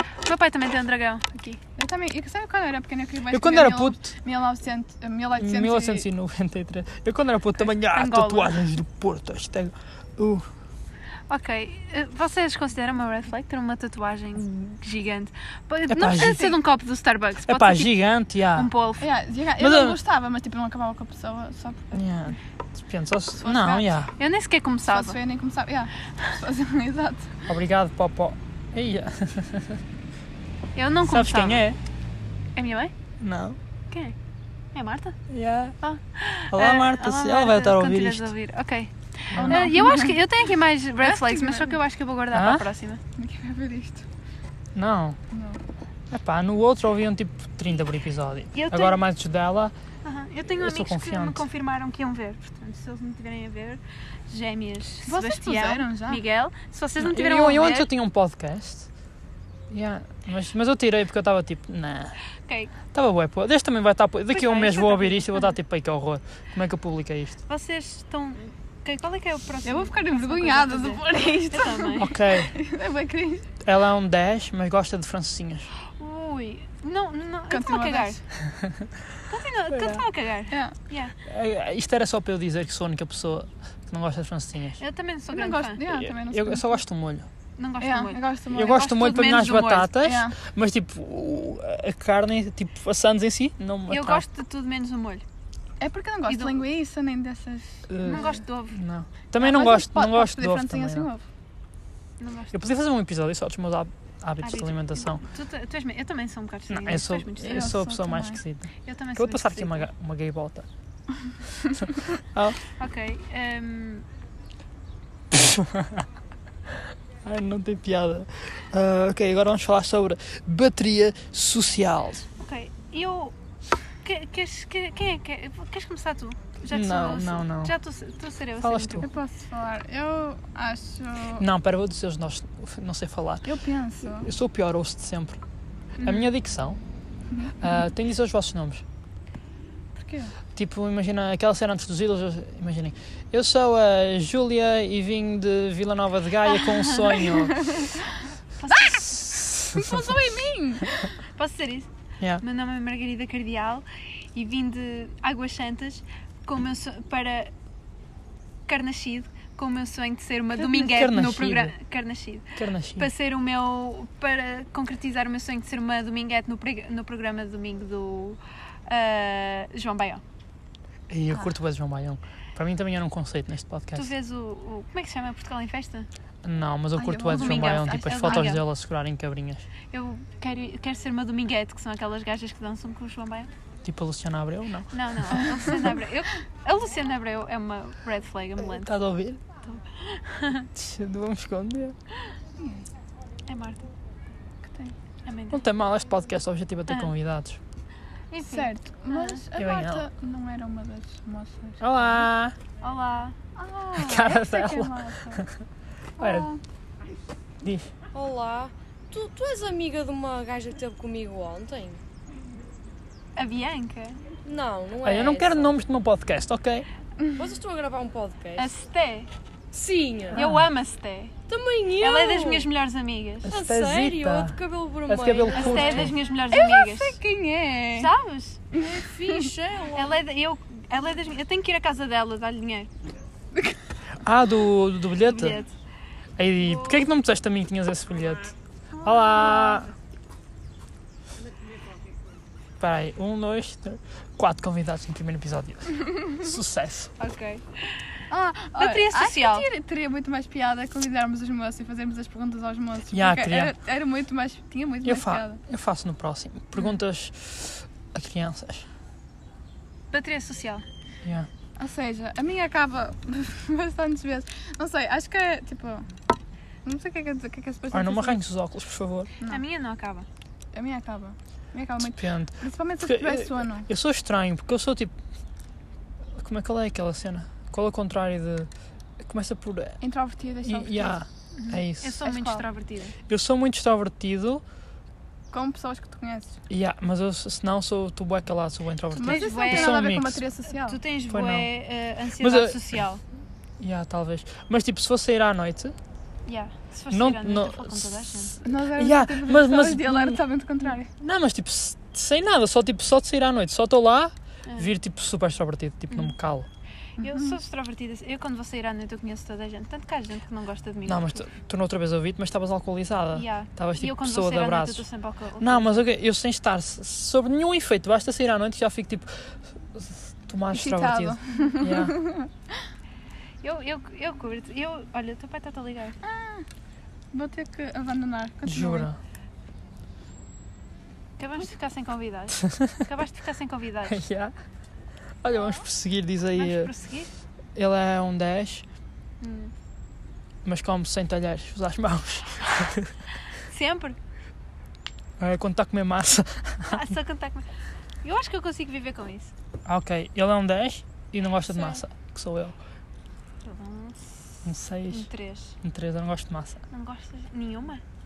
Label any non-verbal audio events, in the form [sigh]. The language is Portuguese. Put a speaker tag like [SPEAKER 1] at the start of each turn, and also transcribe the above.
[SPEAKER 1] O meu pai também tem um dragão aqui.
[SPEAKER 2] Eu também. Eu sabe quando eu era pequena eu queria mais
[SPEAKER 3] Eu quando
[SPEAKER 2] pegar
[SPEAKER 1] é
[SPEAKER 3] era
[SPEAKER 2] mil-
[SPEAKER 3] puto,
[SPEAKER 2] 1900, eh, 1800
[SPEAKER 3] em 1993, eu quando era puto também, ah,
[SPEAKER 1] Angola.
[SPEAKER 3] tatuagens do Porto. Hashtag. Uh,
[SPEAKER 1] Ok, eh, vocês consideram uma red flag ter uma tatuagem
[SPEAKER 3] Hum.
[SPEAKER 1] gigante? Pô,
[SPEAKER 3] pá,
[SPEAKER 1] Não precisa
[SPEAKER 3] gigante.
[SPEAKER 1] ser de um copo do Starbucks,
[SPEAKER 3] é
[SPEAKER 1] pode
[SPEAKER 3] pá,
[SPEAKER 1] ser tipo
[SPEAKER 3] gigante, yeah.
[SPEAKER 1] um polvo.
[SPEAKER 2] E... Yeah, yeah, eu
[SPEAKER 3] Mas
[SPEAKER 2] não
[SPEAKER 3] eu-
[SPEAKER 2] gostava, mas tipo não acabava com a pessoa só porque.
[SPEAKER 1] um
[SPEAKER 3] Yeah. Depende, só se...
[SPEAKER 2] fosse
[SPEAKER 3] Não,
[SPEAKER 2] gato.
[SPEAKER 3] yeah.
[SPEAKER 1] Eu nem sequer
[SPEAKER 2] Só
[SPEAKER 1] começava.
[SPEAKER 2] se vê nem começava. Yeah. Se fosse- [laughs] Exato.
[SPEAKER 3] Obrigado, Popó. Ia.
[SPEAKER 1] Eu não
[SPEAKER 3] Sabes
[SPEAKER 1] começava.
[SPEAKER 3] quem é?
[SPEAKER 1] é? a minha mãe?
[SPEAKER 3] Não.
[SPEAKER 1] Quem é? É a Marta?
[SPEAKER 3] Yeah.
[SPEAKER 1] Ah.
[SPEAKER 3] Olá,
[SPEAKER 1] Eh,
[SPEAKER 3] Marta.
[SPEAKER 1] olá,
[SPEAKER 3] se ela vai estar a
[SPEAKER 1] quando
[SPEAKER 3] ouvir
[SPEAKER 1] tiveres
[SPEAKER 3] isto.
[SPEAKER 1] a ouvir. Ok.
[SPEAKER 2] Ou
[SPEAKER 1] Eh,
[SPEAKER 2] não.
[SPEAKER 1] eu acho que eu tenho aqui mais red
[SPEAKER 2] que
[SPEAKER 1] flags, mas só
[SPEAKER 2] não.
[SPEAKER 1] que eu acho que eu vou guardar
[SPEAKER 3] Ah?
[SPEAKER 1] para a próxima.
[SPEAKER 2] Ninguém vai ver isto.
[SPEAKER 3] Não.
[SPEAKER 2] Não.
[SPEAKER 3] Epá, no outro ouviam tipo 30 por episódio.
[SPEAKER 1] Eu tenho-
[SPEAKER 3] Agora mais os dela.
[SPEAKER 1] Aham, Eu tenho
[SPEAKER 3] Eu sou
[SPEAKER 1] amigos que me
[SPEAKER 3] confiante.
[SPEAKER 1] confirmaram que iam ver, portanto, se eles não tiverem a ver, gêmeas,
[SPEAKER 2] Vocês
[SPEAKER 1] Sebastião,
[SPEAKER 2] puseram já?
[SPEAKER 1] Miguel, se vocês não
[SPEAKER 3] Eu,
[SPEAKER 1] tiveram
[SPEAKER 3] tá? eu,
[SPEAKER 1] a ver,
[SPEAKER 3] antes eu tinha um podcast. Yeah. Mas, mas eu tirei porque eu estava tipo, nah.
[SPEAKER 1] Ok.
[SPEAKER 3] Estava bué, pô. Deste também vai estar. pô. Daqui a
[SPEAKER 1] Pois
[SPEAKER 3] um
[SPEAKER 1] é,
[SPEAKER 3] mês
[SPEAKER 1] isso
[SPEAKER 3] vou
[SPEAKER 1] eu
[SPEAKER 3] ouvir
[SPEAKER 1] também.
[SPEAKER 3] isto e vou dar tipo, aí que horror. Como é que eu publiquei isto? [laughs]
[SPEAKER 1] vocês estão. Ok, qual é que é o próximo?
[SPEAKER 2] Eu vou ficar envergonhada de
[SPEAKER 1] Eu
[SPEAKER 2] pôr [laughs] isto.
[SPEAKER 1] também.
[SPEAKER 3] Ok.
[SPEAKER 2] É bem cringe.
[SPEAKER 3] Ela é um 10, mas gosta de francesinhas.
[SPEAKER 1] [laughs] Ui. Não, não,
[SPEAKER 2] Continua
[SPEAKER 1] continua a cagar.
[SPEAKER 2] dez.
[SPEAKER 1] Continua,
[SPEAKER 3] é.
[SPEAKER 1] continua a cagar.
[SPEAKER 2] Yeah.
[SPEAKER 3] Eh, Isto era só para eu dizer que sou a única pessoa que não gosta de francesinhas.
[SPEAKER 1] Eu também não sou
[SPEAKER 2] Eu não
[SPEAKER 1] grande
[SPEAKER 2] gosto.
[SPEAKER 1] fã.
[SPEAKER 2] Yeah, também não
[SPEAKER 3] eu, eu
[SPEAKER 2] sou-
[SPEAKER 3] só gosto do molho.
[SPEAKER 1] Não gosto
[SPEAKER 2] Yeah,
[SPEAKER 1] muito.
[SPEAKER 2] É, eu gosto É. muito.
[SPEAKER 3] É, Eu gosto muito
[SPEAKER 1] tudo
[SPEAKER 3] para
[SPEAKER 1] menos
[SPEAKER 3] as
[SPEAKER 1] do molho.
[SPEAKER 3] batatas,
[SPEAKER 2] Yeah.
[SPEAKER 3] mas tipo, o- a carne, tipo, a sandes em si, não me
[SPEAKER 1] Eu
[SPEAKER 3] atrai.
[SPEAKER 1] gosto de tudo menos o molho.
[SPEAKER 2] É porque eu não gosto
[SPEAKER 1] E
[SPEAKER 2] de
[SPEAKER 1] do-
[SPEAKER 2] linguiça nem dessas.
[SPEAKER 3] Eh,
[SPEAKER 1] Não gosto de ovo.
[SPEAKER 3] não. Também não
[SPEAKER 2] Mas
[SPEAKER 3] gosto,
[SPEAKER 2] pode-
[SPEAKER 3] não
[SPEAKER 2] pode
[SPEAKER 3] gosto de
[SPEAKER 2] pedir
[SPEAKER 3] ovo
[SPEAKER 2] francesinha
[SPEAKER 3] também. não.
[SPEAKER 2] sem ovo.
[SPEAKER 1] Não gosto.
[SPEAKER 3] Eu podia fazer um episódio só dos meus há- hábitos de alimentação.
[SPEAKER 1] Tu, tu- tu és, me- eu também sou um bocado
[SPEAKER 3] Não,
[SPEAKER 1] estranha.
[SPEAKER 3] eu sou,
[SPEAKER 1] muito
[SPEAKER 3] eu
[SPEAKER 1] estranha.
[SPEAKER 3] sou a
[SPEAKER 2] Eu
[SPEAKER 3] pessoa mais
[SPEAKER 2] também.
[SPEAKER 3] esquisita.
[SPEAKER 1] Eu também
[SPEAKER 3] Acabou
[SPEAKER 1] sou
[SPEAKER 3] de
[SPEAKER 1] muito
[SPEAKER 3] passar aqui uma,
[SPEAKER 1] esquisita.
[SPEAKER 3] ga- uma gay volta.
[SPEAKER 1] Ok. hum,
[SPEAKER 3] Ai, não tem piada. Ah, ok, agora vamos falar sobre bateria social.
[SPEAKER 1] ok. Eu. que- Queres, que- quem é que é? Queres começar tu? que sou
[SPEAKER 3] Não,
[SPEAKER 1] eu,
[SPEAKER 3] não,
[SPEAKER 1] sou-
[SPEAKER 3] não.
[SPEAKER 1] Já estou estou a ser eu. a
[SPEAKER 3] Falas
[SPEAKER 1] ser
[SPEAKER 3] tu.
[SPEAKER 2] Eu posso falar. Eu acho.
[SPEAKER 3] Não, para vou dizer os nossos. Não sei falar.
[SPEAKER 2] Eu penso.
[SPEAKER 3] Eu sou o pior host de sempre. A minha dicção. ah, tem de dizer os vossos nomes.
[SPEAKER 2] Porquê?
[SPEAKER 3] Tipo, imagina aquela cena antes dos ídolos. Imaginem. Eu sou a Júlia e vim de Vila Nova de Gaia com um
[SPEAKER 2] [laughs]
[SPEAKER 3] sonho. [laughs]
[SPEAKER 2] Pensou em mim!
[SPEAKER 1] Posso dizer isso?
[SPEAKER 3] Yeah.
[SPEAKER 1] Meu nome é Margarida Cardial e vim de Águas Santas com o meu sonho, para Carnaxide com o meu sonho de ser uma
[SPEAKER 3] Carna-
[SPEAKER 1] dominguete no
[SPEAKER 3] Carnaxide?
[SPEAKER 1] programa Carnaxide
[SPEAKER 3] Quero nascer.
[SPEAKER 1] para ser o meu para concretizar o meu sonho de ser uma dominguete no, preg- no programa de domingo do ah, João Baião.
[SPEAKER 3] E eu curto o João Baião. Para mim também era um conceito neste
[SPEAKER 1] Tu
[SPEAKER 3] podcast.
[SPEAKER 1] vês o, o- como é que se chama Portugal em festa?
[SPEAKER 3] Não, mas eu
[SPEAKER 2] Ai,
[SPEAKER 3] curto
[SPEAKER 2] eu
[SPEAKER 3] o
[SPEAKER 2] amo
[SPEAKER 3] João Baião.
[SPEAKER 1] dominguete.
[SPEAKER 3] Tipo, as
[SPEAKER 1] Ai,
[SPEAKER 3] fotos
[SPEAKER 1] dominguete.
[SPEAKER 3] dele a segurarem cabrinhas.
[SPEAKER 1] Eu quero quero ser uma dominguete que são aquelas gajas que dançam com o João Baião.
[SPEAKER 3] Tipo a Luciana Abreu, não.
[SPEAKER 1] Não, não, a Luciana Abreu. Eu- a Luciana Abreu é uma red flag ambulante.
[SPEAKER 3] Estás a ouvir? Vamos esconder.
[SPEAKER 1] É Marta.
[SPEAKER 2] Que tem.
[SPEAKER 1] É mãe dela.
[SPEAKER 3] Não tem mal, este podcast o objetivo é
[SPEAKER 2] Ah.
[SPEAKER 3] ter convidados.
[SPEAKER 1] Enfim.
[SPEAKER 2] Certo, mas a
[SPEAKER 3] Eu Oh. em ela.
[SPEAKER 2] Marta não era uma das moças.
[SPEAKER 3] Olá!
[SPEAKER 1] Olá.
[SPEAKER 2] Ah,
[SPEAKER 3] cara
[SPEAKER 2] essa é que é
[SPEAKER 3] dela.
[SPEAKER 2] Marta.
[SPEAKER 3] [laughs] Ora, diz.
[SPEAKER 4] Olá, tu, tu és amiga de uma gaja que esteve comigo ontem?
[SPEAKER 1] A Bianca.
[SPEAKER 4] Não, não é.
[SPEAKER 3] Olha, eu não quero
[SPEAKER 4] essa.
[SPEAKER 3] nomes do meu podcast, ok? É
[SPEAKER 4] Vocês estão a gravar um
[SPEAKER 1] A
[SPEAKER 4] podcast?
[SPEAKER 1] Sté.
[SPEAKER 4] Sim,
[SPEAKER 2] Ah.
[SPEAKER 1] Eu amo a Sté.
[SPEAKER 4] também eu.
[SPEAKER 1] Ela é das minhas melhores amigas.
[SPEAKER 4] A
[SPEAKER 3] Estazita.
[SPEAKER 4] sério? A de cabelo vermelho.
[SPEAKER 3] A de cabelo
[SPEAKER 1] A
[SPEAKER 3] curto.
[SPEAKER 1] Sté é das minhas melhores amigas.
[SPEAKER 2] Quem é?
[SPEAKER 1] Sabes?
[SPEAKER 4] Fixe, ela.
[SPEAKER 1] Ela é, da- eu, ela é das minhas... Eu tenho que ir à casa dela dar-lhe dinheiro.
[SPEAKER 3] Ah, do, do, bilhete?
[SPEAKER 1] Bilhete.
[SPEAKER 3] Aí, porquê é que não me disseste a mim que tinhas esse bilhete? Olá! Espera aí, um, dois, três, quatro convidados no primeiro episódio. Sucesso!
[SPEAKER 1] Ok.
[SPEAKER 2] Ah, olha,
[SPEAKER 1] Bateria
[SPEAKER 2] acho que
[SPEAKER 1] social.
[SPEAKER 2] teria- teria muito mais piada convidarmos os moços e fazermos as perguntas aos moços.
[SPEAKER 3] Ya,
[SPEAKER 2] porque
[SPEAKER 3] queria.
[SPEAKER 2] era, era muito mais. Tinha muito
[SPEAKER 3] Eu,
[SPEAKER 2] mais
[SPEAKER 3] fa-
[SPEAKER 2] piada.
[SPEAKER 3] eu faço no próximo. Perguntas a crianças.
[SPEAKER 1] Bateria social.
[SPEAKER 3] Yeah.
[SPEAKER 2] Ou seja, a minha acaba [laughs] bastantes vezes. Não sei, acho que é tipo. Não sei o que é que é, o que é, que é suposto
[SPEAKER 3] Olha, não me
[SPEAKER 2] dizer.
[SPEAKER 3] arranques os óculos, por favor.
[SPEAKER 2] Não.
[SPEAKER 1] A minha não acaba.
[SPEAKER 2] A minha acaba. A minha acaba muito.
[SPEAKER 3] Depende.
[SPEAKER 2] Principalmente se
[SPEAKER 3] Porque- eh,
[SPEAKER 2] eu tiver sono.
[SPEAKER 3] Eu sou estranho, porque eu sou tipo. Como é que ela é aquela cena? Qual é o contrário de. Começa por.
[SPEAKER 2] Introvertida,
[SPEAKER 3] E,
[SPEAKER 2] extrovertida.
[SPEAKER 3] yeah, é isso.
[SPEAKER 1] Eu sou
[SPEAKER 2] És
[SPEAKER 1] muito
[SPEAKER 2] qual?
[SPEAKER 1] extrovertida.
[SPEAKER 3] Eu sou muito extrovertido,
[SPEAKER 2] Com pessoas que tu conheces.
[SPEAKER 3] yeah, mas eu, se não, sou tu bué calado, sou bué introvertido.
[SPEAKER 2] Mas
[SPEAKER 1] Mas
[SPEAKER 2] isso não
[SPEAKER 1] é-
[SPEAKER 2] tem
[SPEAKER 3] Eu sou
[SPEAKER 2] nada a
[SPEAKER 3] um
[SPEAKER 2] ver com
[SPEAKER 3] mix.
[SPEAKER 2] bateria social.
[SPEAKER 1] Tu tens
[SPEAKER 3] Pois
[SPEAKER 1] boa
[SPEAKER 3] não.
[SPEAKER 1] ansiedade
[SPEAKER 3] Mas, eh,
[SPEAKER 1] social.
[SPEAKER 3] Yeah, talvez. Mas tipo, se fosse sair à noite.
[SPEAKER 1] Yeah. Se fores
[SPEAKER 3] Não.
[SPEAKER 1] tirando,
[SPEAKER 3] não
[SPEAKER 1] eu falo com toda a gente.
[SPEAKER 3] se-
[SPEAKER 2] Nós éramos
[SPEAKER 3] Yeah,
[SPEAKER 2] o tipo de
[SPEAKER 3] mas-
[SPEAKER 2] pessoas
[SPEAKER 3] mas-
[SPEAKER 2] e ele era totalmente o contrário.
[SPEAKER 3] não, mas tipo, se- sem nada, só tipo, só de sair à noite. Só estou lá,
[SPEAKER 1] Ah.
[SPEAKER 3] vir tipo super extrovertido, tipo,
[SPEAKER 1] Hum.
[SPEAKER 3] não me calo.
[SPEAKER 1] Eu
[SPEAKER 2] Uhum.
[SPEAKER 1] sou extrovertida. Eu quando vou sair à noite eu conheço toda a gente. Tanto que há gente que não gosta de mim.
[SPEAKER 3] Não, mas tu, tu na outra vez ouvi-te, mas estavas alcoolizada.
[SPEAKER 1] Yeah.
[SPEAKER 3] Estavas
[SPEAKER 1] E
[SPEAKER 3] tipo
[SPEAKER 1] eu quando vou
[SPEAKER 3] pessoa de
[SPEAKER 1] sair à noite eu estou
[SPEAKER 3] abraços.
[SPEAKER 1] sempre alcoólica.
[SPEAKER 3] Não, mas ok, eu sem estar s- sob nenhum efeito, basta sair à noite e já fico tipo. Tomás
[SPEAKER 2] Excitado.
[SPEAKER 3] extrovertido. Yeah.
[SPEAKER 1] [laughs] Eu, eu, eu curto. Eu, olha, o teu pai está-te a ligar.
[SPEAKER 2] Vou ter que abandonar. Continua.
[SPEAKER 3] Jura?
[SPEAKER 1] Acabamos de ficar sem convidados.
[SPEAKER 3] [laughs]
[SPEAKER 1] Acabaste de ficar sem convidados.
[SPEAKER 3] Yeah. Olha, vamos prosseguir, diz aí.
[SPEAKER 1] Vamos
[SPEAKER 3] eh,
[SPEAKER 1] prosseguir?
[SPEAKER 3] Ele é um 10,
[SPEAKER 1] Hum.
[SPEAKER 3] mas come sem talheres, [laughs] usa as mãos. [laughs]
[SPEAKER 1] Sempre?
[SPEAKER 3] É, quando está a comer massa. [laughs]
[SPEAKER 1] Ah, só contar com... Eu acho que eu consigo viver com isso.
[SPEAKER 3] Ah, ok. Ele é um 10 e não gosta de
[SPEAKER 2] Sim.
[SPEAKER 3] massa, que sou eu. Um
[SPEAKER 1] Um
[SPEAKER 3] 6,
[SPEAKER 1] 3.
[SPEAKER 3] um 3, eu não gosto de massa.
[SPEAKER 1] Não gostas de nenhuma?